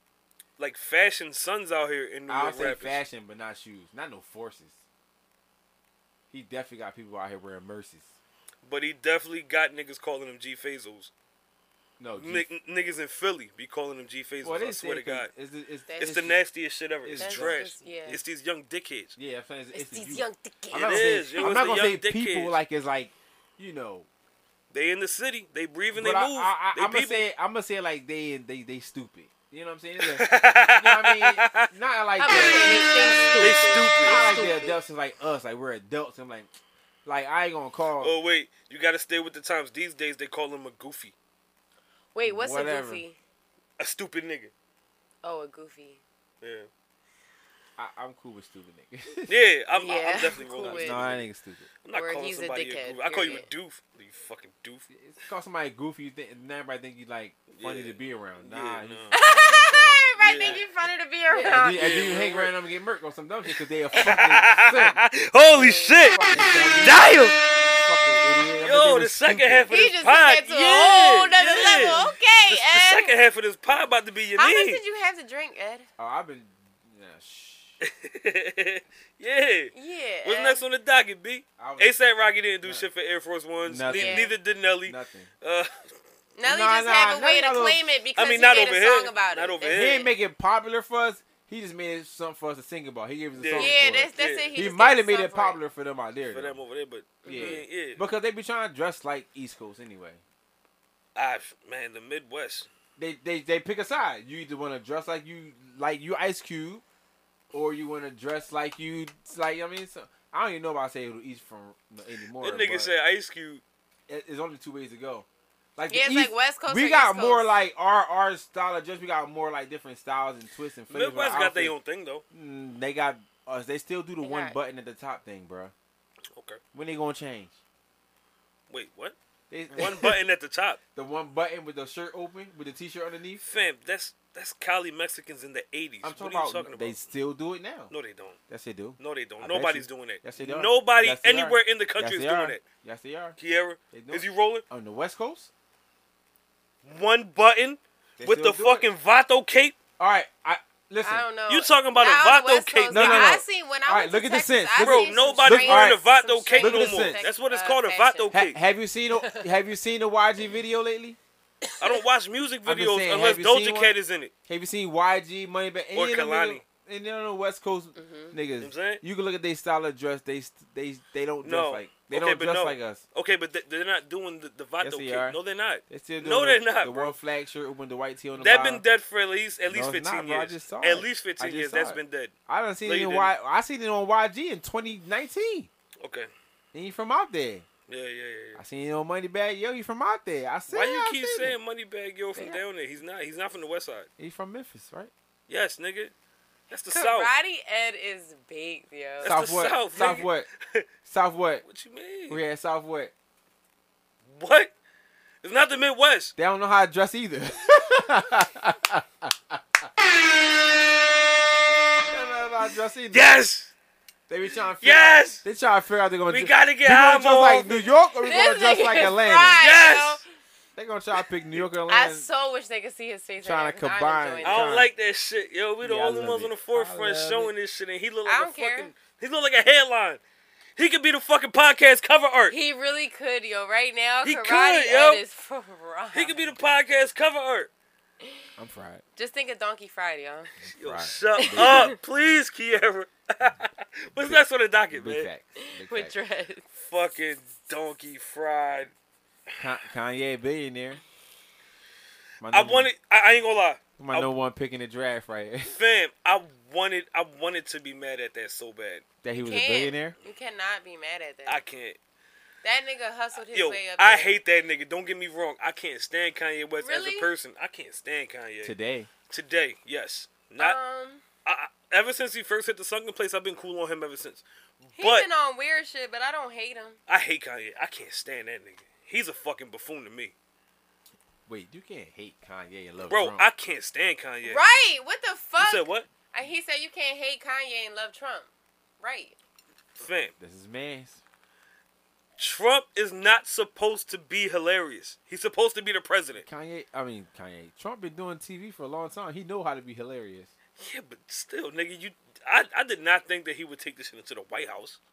like fashion sons out here in New I'll York say rappers. fashion, but not shoes, not no forces. He definitely got people out here wearing mercies. But he definitely got niggas calling him G Fazos. No, G- N- niggas in Philly be calling them G Fazos. well, I it's- swear to it's- God. it's, the- it's, It's It's the just- nastiest shit ever. It's it's trash. just- yeah. It's these young dickheads. Yeah, I'm saying it's, It's the these youth. young I'm It not dickheads. gonna say, is. It I'm was not the gonna say young dick people kids. like it's like, you know. They in the city. They breathe and they but I, move. I, they I, I'm gonna people. say I'm gonna say like they they they stupid. You know what I'm saying? It's a- you know what I mean? Not like I'm gonna say they're, they they stupid. stupid. not like they're adults. It's like us. Like we're adults. I'm like, like I ain't gonna call. Oh wait, you gotta stay with the times. These days they call him a goofy, Wait, what's a Whatever. goofy? a stupid nigga. Oh, a goofy. Yeah, I, I'm cool with stupid niggas. yeah. I'm, I- Yeah, I'm definitely cool rolling. with with it. stupid no, I niggas. ain't stupid. I'm not Or calling he's a somebody a dickhead, goofy. I call you a period. doof. You fucking doof. It's call somebody goofy. You think and everybody think you like funny Yeah. to be around. Yeah, Nah, you no. Everybody think you're funny to be around. And then- and then you hang around them and get murked on some dumb shit because they a fucking simp. Holy shit! Damn! Fucking idiot. I bet they Yo, was the second stupid. half of He this just took pod, that to a yeah, whole nother yeah. level. Okay, The, the Ed. second half of this pod about to be your How much name. did you have to drink, Ed? Oh, I've been. Yeah, shh. yeah. Yeah. What's Ed. next on the docket, B? I was- ASAP Rocky didn't do Nothing. shit for Air Force Ones. Ne- Nothing. Yeah. Neither did Nelly. Nothing. Uh, Nelly Nah, just nah, have a way Nelly to not over- claim it because I mean, he not made over a song here. about it. Not over He here. didn't make it popular for us. He just made it something for us to sing about. He gave us a Yeah. song. Yeah, for that's it. that's Yeah. it. He just might gave have made us it some popular for them out there. for though. them over there, but Yeah. yeah, yeah. Because they be trying to dress like East Coast anyway. I, man, the Midwest. They they they pick a side. You either want to dress like you like you Ice Cube, or you want to dress like you like I mean. So, I don't even know about saying who East from anymore. That nigga but said Ice Cube. it- it's only two ways to go. Like the Yeah, it's East, like West Coast. we or got East more Coast. like our our style of dress. We got more like different styles and twists and flavors. Midwest got their own thing though. own. They got us. They still do the They one got- button at the top thing, bro. Okay. When they gonna change? Wait, what? They, One button at the top. the one button with the shirt open with the t-shirt underneath. Fam, that's that's Cali Mexicans in the 80s. I'm what talking are you about, talking about? They still do it now. No, they don't. Yes, they do. No, they don't. I bet Nobody's you. doing it. Yes, they do. Nobody Yes, they anywhere are. in the country yes, is they are. doing it. Yes, they are. Kiera, They do is it. you rolling? On the West Coast, One button They with the still do it. fucking Vato cape. All right, I listen. I don't know. You talking about a Nah, I was Vato West cape. Coast, No, but no, no. I seen when I All went right, look to at the Texas, sense. I Look- Bro, seen some nobody's strange- wearing a Alright. some Vato cape strange Look at no the more. sense. That's what it's uh, called, a fashion. Vato Ha- cape. have you seen the- have you seen the YG video lately? I don't watch music I'm just videos saying, unless have you seen Doja one? Cat is in it. Have you seen YG Money Or Back any of Kalani. them Mm-hmm. niggas- Any of them West Coast know what I'm niggas? saying? you can look at their style of dress. They st- they they don't dress No. like they Okay, don't but dress no. like us. Okay, but they- they're not doing the, the Vato Yes, they cape. are. No, they're not. They still doing No, the, they're not, The bro. world flag shirt with the white tee on the That's bottom. been dead for at least at least No, it's 15 not, bro. I years. just saw At it. least I 15 just years. saw That's it. been dead. I done seen No, it you in didn't. y- I seen it on YG in 2019. Okay. And you from out there? Yeah, yeah, yeah. I seen it on Money Bag Yo. You from out there? I said. Why you I keep seen it. saying Moneybag Yo from Yeah. down there? He's not. He's not from the West Side. He from Memphis, right? Yes, nigga. That's the South. Karate Ed is baked, yo. That's South the what? South, South nigga. what? South what? What you mean? We had South what? What? It's not the Midwest. They don't know how to dress either. They don't know how to dress either. Yes. They be trying to figure Yes. out, they trying to figure out they're gonna We ju- gotta get we gonna high dress more like often. New York or we This gonna dress nigga like is Atlanta. fried, Yes. yo. They gonna try to pick New York and I Atlanta. so wish they could see his face. Trying right to now. I'm combine. enjoying I it. don't Nah. like that shit. Yo, we the Yeah, I only love ones on it. the I forefront love showing this shit, and he look I like a don't care. fucking. He look like a headline. He could be the fucking podcast cover art. He, He really could, yo. Right now, He Karate could, yo. Ed is fried. could be the podcast cover art. I'm fried. Just think of Donkey Friday, yo. Yo, Right. shut up, please, Kiara. What's next on the docket, Big man? facts. Big With facts. dreads. Fucking donkey fried. Ka- Kanye a billionaire. My I number- wanted. I, I ain't gonna lie, my I- number one pick in the draft right here. fam. I wanted. I wanted to be mad at that so bad. that he was Can't. a billionaire. You cannot be mad at that. I can't. that nigga hustled his Yo, way up. I there. hate that nigga. Don't get me wrong. I can't stand Kanye West as Really? a person. I can't stand Kanye. Today, Today, yes. Not Um, I, I- ever since he first hit the sunken place. I've been cool on him ever since. he's But been on weird shit, but I don't hate him. I hate Kanye. I can't stand that nigga. He's a fucking buffoon to me, wait, you can't hate Kanye and love bro. Trump. I can't stand Kanye. Right? What the You fuck? said what, Uh, He said you can't hate Kanye and love Trump. Right. fam? this is man's. Trump is not supposed to be hilarious. He's supposed to be the president. Kanye, I mean Kanye, Trump been doing TV for a long time. He know how to be hilarious. Yeah, but still, nigga, you. I, I did not think that he would take this shit into the White House.